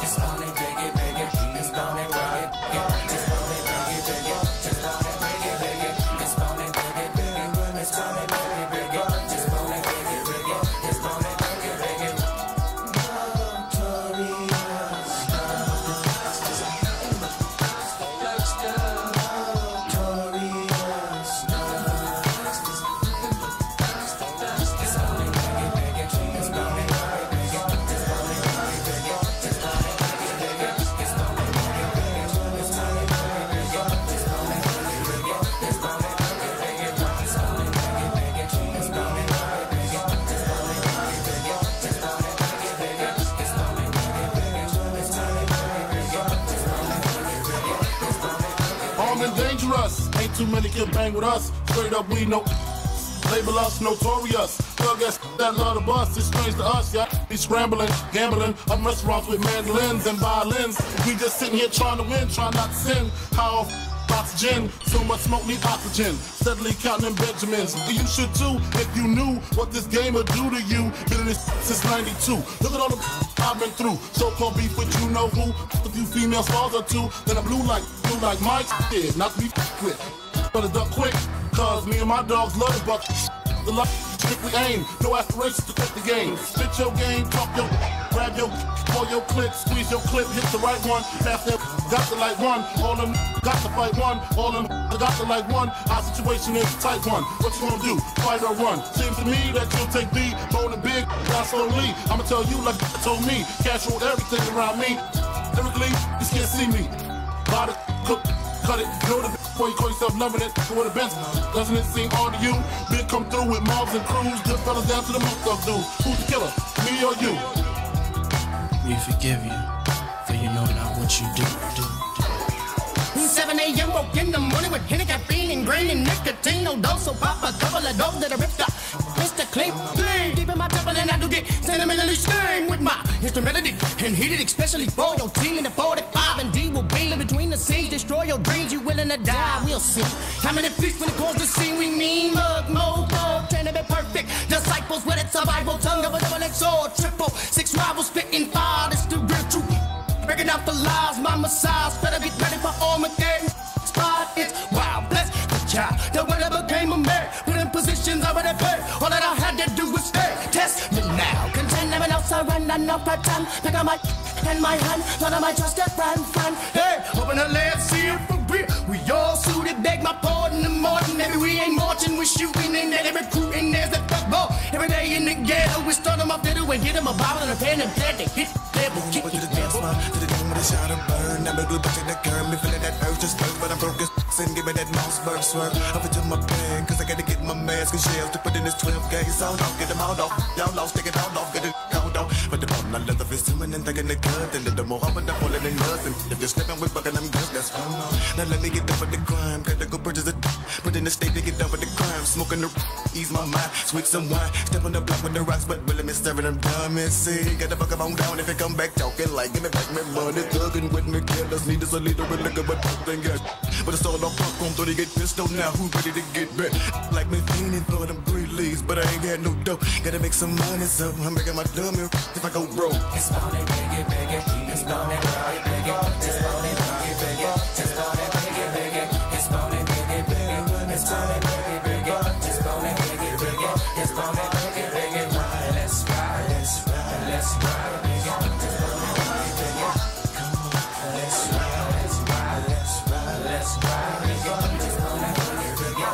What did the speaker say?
Too many can bang with us. Straight up, we know. Label us notorious. Thug ass that love the bus. It's strange to us, yeah. Be scrambling, gambling. Up restaurants with mandolins and violins. We just sitting here trying to win, trying not to sin. How oxygen, so much smoke need oxygen. Steadily counting Benjamins. You should too if you knew what this game would do to you. Been in this since 92. Look at all the I've been through. So-called beef with you know who. A few female stars or two. Then I'm blue like blue like Mike did. Not to be with. Better duck quick. Cause me and my dogs love the buck. The luck strictly aim. No aspirations to quit the game. Spit your game, talk your, grab your, pull your clip, squeeze your clip, hit the right one. Pass that, got the like one. All them got to fight one. All them got the like one. Our situation is a tight one. What you gonna do? Fight or run? Seems to me that you'll take B, bone and big, down slowly. I'ma tell you like you told me. Cash ruled everything around me. Lyrically, you can't see me. The cook, cut it, know the before you call yourself loving it. So what a bench doesn't it seem odd to you? Big come through with mobs and crews, good fellas down to the most of dudes. Who's the killer? Me or you? We forgive you, for you know not what you do. do, do. 7 a.m. woke in the morning with Henny caffeine and grain and nicotine. No dose, so pop a couple of dope that I ripped up. Mr. Clean, clean, deep in my temple, and I do get sentimentally stirring with my instrumentality and heated, especially for your team in the 45 and D will destroy your dreams. You willing to die? We'll see. How many feast when it calls the scene? We mean mug, mo, mo, trying to be perfect. Disciples with it, survival, tongue of a double X or triple. Six rivals spitting fire, that's the real truth. Breaking out the lies, my massage. Better be ready for Armageddon. Spot it's wild, bless the child. The one that became a man. Put in positions already paid. All that I had to do was stay. Test me now. Contend never know surrender, no pretend. Pick up my in my hand. None of my trusted friend, friend. Hey, open the last see it for real. We all suited, beg my pardon the morning. Maybe we ain't marching, we shooting and then recruiting. There's the football. Every day in the ghetto, we start them off do and get them a bottle and a pen and. They hit kick Over to the dance the shot of burn. I'm a good bitch in the curb, me feeling that urge to spurt, but I'm as and give me that mouse bird swerve. Up into my pen, cause I gotta get my mask and shells to put in this 12 gauge off. Get them out off, y'all lost, take it out off, get it off. But the bottom, I love the fist, and then thinking the cut, and the more I'm up falling in love. And if you're slipping with bucking, I'm good, that's fine. Now let me get done with the crime, gotta go purchase a put in the state to get done with the crime. Smoking the ease my mind, sweet some wine, step on the block with the rocks, but really me serving them dumb and see. Gotta fuck 'em on down if you come back talking like, give me back my money, thugging with me, killers need us a leader with liquor, but nothing got. But it's all on 30 get pistol now, who ready to get back? Like me fiending for them green but I ain't got no dough. Gotta make some money, so I'm making my dummy if I go broke. It's bone it, biggie. It's bone really biggie. Just bone it, biggie. It's bone it, biggie. It's bone it,